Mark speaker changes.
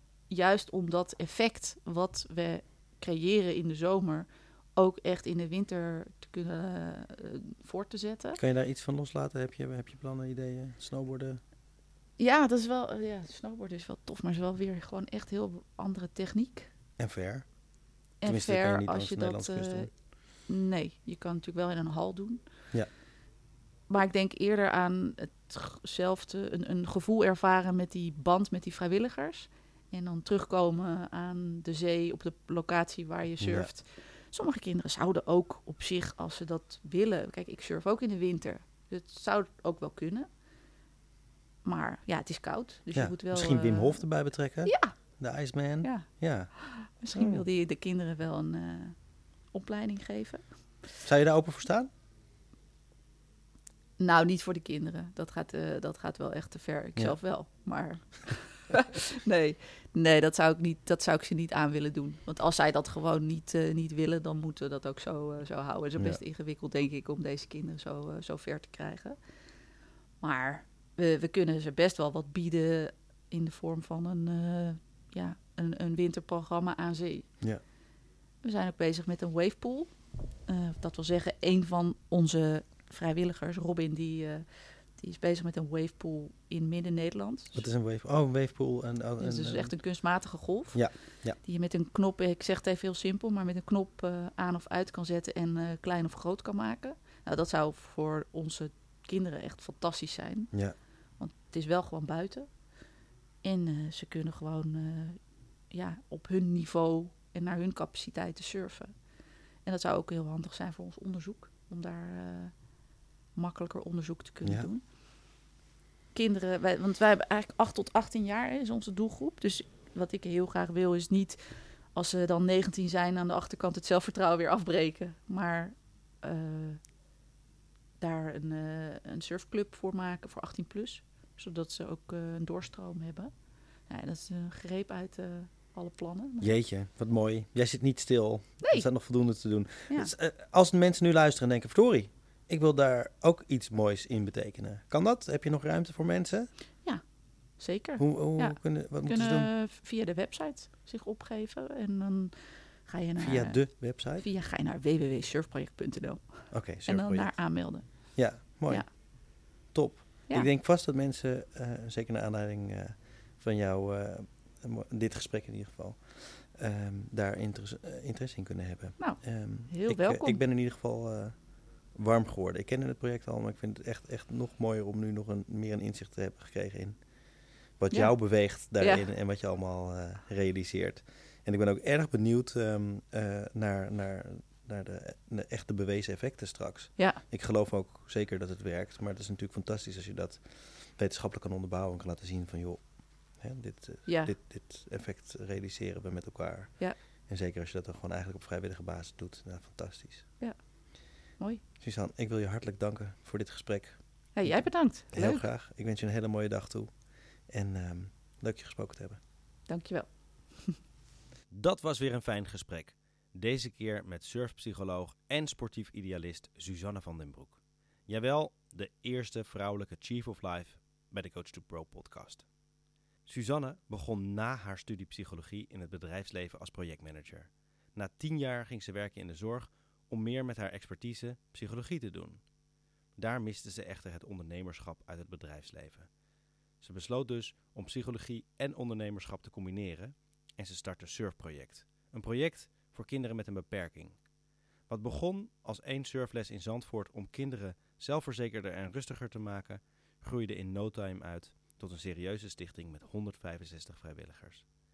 Speaker 1: Juist om dat effect wat we creëren in de zomer ook echt in de winter te kunnen eh, voor te zetten.
Speaker 2: Kan je daar iets van loslaten? Heb je, heb je plannen, ideeën, snowboarden?
Speaker 1: Ja, dat is wel, ja, snowboarden is wel tof, maar het is wel weer gewoon echt heel andere techniek.
Speaker 2: En ver?
Speaker 1: En ver als je dat. Eh, nee, je kan natuurlijk wel in een hal doen.
Speaker 2: Ja.
Speaker 1: Maar ik denk eerder aan hetzelfde, een, een gevoel ervaren met die band met die vrijwilligers. En dan terugkomen aan de zee op de locatie waar je surft. Sommige kinderen zouden ook op zich, als ze dat willen. Kijk, ik surf ook in de winter. Dus het zou ook wel kunnen. Maar ja, het is koud. Dus
Speaker 2: Ja,
Speaker 1: je moet wel.
Speaker 2: Misschien Wim
Speaker 1: eh,
Speaker 2: Hof erbij betrekken?
Speaker 1: Ja,
Speaker 2: De Iceman? Ja.
Speaker 1: ja. Misschien
Speaker 2: Oh.
Speaker 1: wil die de kinderen wel een eh, opleiding geven.
Speaker 2: Zou je daar open voor staan?
Speaker 1: Nou, niet voor de kinderen. Dat gaat, eh, dat gaat wel echt te ver. Ik
Speaker 2: Ja.
Speaker 1: zelf wel. Maar nee, nee dat, zou ik niet, dat zou ik ze niet aan willen doen. Want als zij dat gewoon niet, eh, niet willen, dan moeten we dat ook zo, eh, zo houden. Het is
Speaker 2: Ja.
Speaker 1: best ingewikkeld, denk ik, om deze kinderen zo, zo ver te krijgen. Maar we, we kunnen ze best wel wat bieden in de vorm van een, ja, een, een winterprogramma aan zee.
Speaker 2: Ja.
Speaker 1: We zijn ook bezig met een wavepool. Dat wil zeggen, een van onze vrijwilligers, Robin, die, eh, die is bezig met een wavepool in Midden-Nederland.
Speaker 2: Wat is een wave? Oh, een wavepool. En, oh,
Speaker 1: Dus het is
Speaker 2: en-
Speaker 1: echt een kunstmatige golf.
Speaker 2: Ja, ja.
Speaker 1: Die je met een knop, ik zeg het even heel simpel, maar met een knop eh, aan of uit kan zetten en eh, klein of groot kan maken. Nou, dat zou voor onze kinderen echt fantastisch zijn.
Speaker 2: Ja,
Speaker 1: Want het is wel gewoon buiten. En eh, ze kunnen gewoon eh, ja, op hun niveau en naar hun capaciteiten surfen. En dat zou ook heel handig zijn voor ons onderzoek. Om daar eh, makkelijker onderzoek te kunnen
Speaker 2: Ja.
Speaker 1: doen. Kinderen, wij, want wij hebben eigenlijk 8 tot 18 jaar hè, is onze doelgroep. Dus wat ik heel graag wil is niet als ze dan 19 zijn aan de achterkant het zelfvertrouwen weer afbreken. Maar eh, daar een, eh, een surfclub voor maken voor 18 plus. Zodat ze ook eh, een doorstroom hebben. Ja, dat is een greep uit alle plannen. Maar-
Speaker 2: jeetje, wat mooi. Jij zit niet stil. Er
Speaker 1: Nee.
Speaker 2: staat nog voldoende te doen.
Speaker 1: Ja.
Speaker 2: Dus, als mensen nu luisteren en denken, verdorie, ik wil daar ook iets moois in betekenen. Kan dat? Heb je nog ruimte voor mensen?
Speaker 1: Zeker.
Speaker 2: Hoe, hoe
Speaker 1: Ja.
Speaker 2: kunnen, wat moeten ze doen?
Speaker 1: kunnen via de website zich opgeven. En dan ga je naar,
Speaker 2: Via de website?
Speaker 1: via ga je naar www.surfproject.nl.
Speaker 2: Oké,
Speaker 1: En dan naar aanmelden.
Speaker 2: Ja, mooi.
Speaker 1: Ja.
Speaker 2: Top.
Speaker 1: Ja.
Speaker 2: Ik denk vast dat mensen, eh, zeker naar aanleiding eh, van jou, eh, dit gesprek in ieder geval, ehm, daar interesse, interesse in kunnen hebben.
Speaker 1: Nou,
Speaker 2: Ehm,
Speaker 1: heel
Speaker 2: ik,
Speaker 1: welkom.
Speaker 2: ik ben in ieder geval warm geworden. Ik kende het project al, maar ik vind het echt, echt nog mooier om nu nog een, meer een inzicht te hebben gekregen in wat
Speaker 1: Ja.
Speaker 2: jou beweegt daarin
Speaker 1: Ja.
Speaker 2: en wat je allemaal eh, realiseert. En ik ben ook erg benieuwd ehm, eh, naar, naar, naar de, de echte bewezen effecten straks.
Speaker 1: Ja,
Speaker 2: Ik geloof ook zeker dat het werkt, maar het is natuurlijk fantastisch als je dat wetenschappelijk kan onderbouwen en kan laten zien van joh, hè, dit, eh,
Speaker 1: ja.
Speaker 2: dit, dit effect realiseren we met elkaar.
Speaker 1: Ja.
Speaker 2: En zeker als je dat dan gewoon eigenlijk op vrijwillige basis doet. Nou, fantastisch.
Speaker 1: Mooi.
Speaker 2: Suzanne, ik wil je hartelijk danken voor dit gesprek.
Speaker 1: Hey, jij bedankt.
Speaker 2: Heel
Speaker 1: Leuk.
Speaker 2: graag. Ik wens je een hele mooie dag toe. En ehm, leuk je gesproken te hebben.
Speaker 1: Dankjewel.
Speaker 2: Dat was weer een fijn gesprek. Deze keer met surfpsycholoog en sportief idealist Suzanne van den Broek. Jawel, de eerste vrouwelijke Chief of Life bij de Coach to Pro podcast. Suzanne begon na haar studie psychologie in het bedrijfsleven als projectmanager. Na tien jaar ging ze werken in de zorg om meer met haar expertise psychologie te doen. Daar miste ze echter het ondernemerschap uit het bedrijfsleven. Ze besloot dus om psychologie en ondernemerschap te combineren en ze startte Surfproject. Een project voor kinderen met een beperking. Wat begon als één surfles in Zandvoort om kinderen zelfverzekerder en rustiger te maken, groeide in no time uit tot een serieuze stichting met 165 vrijwilligers.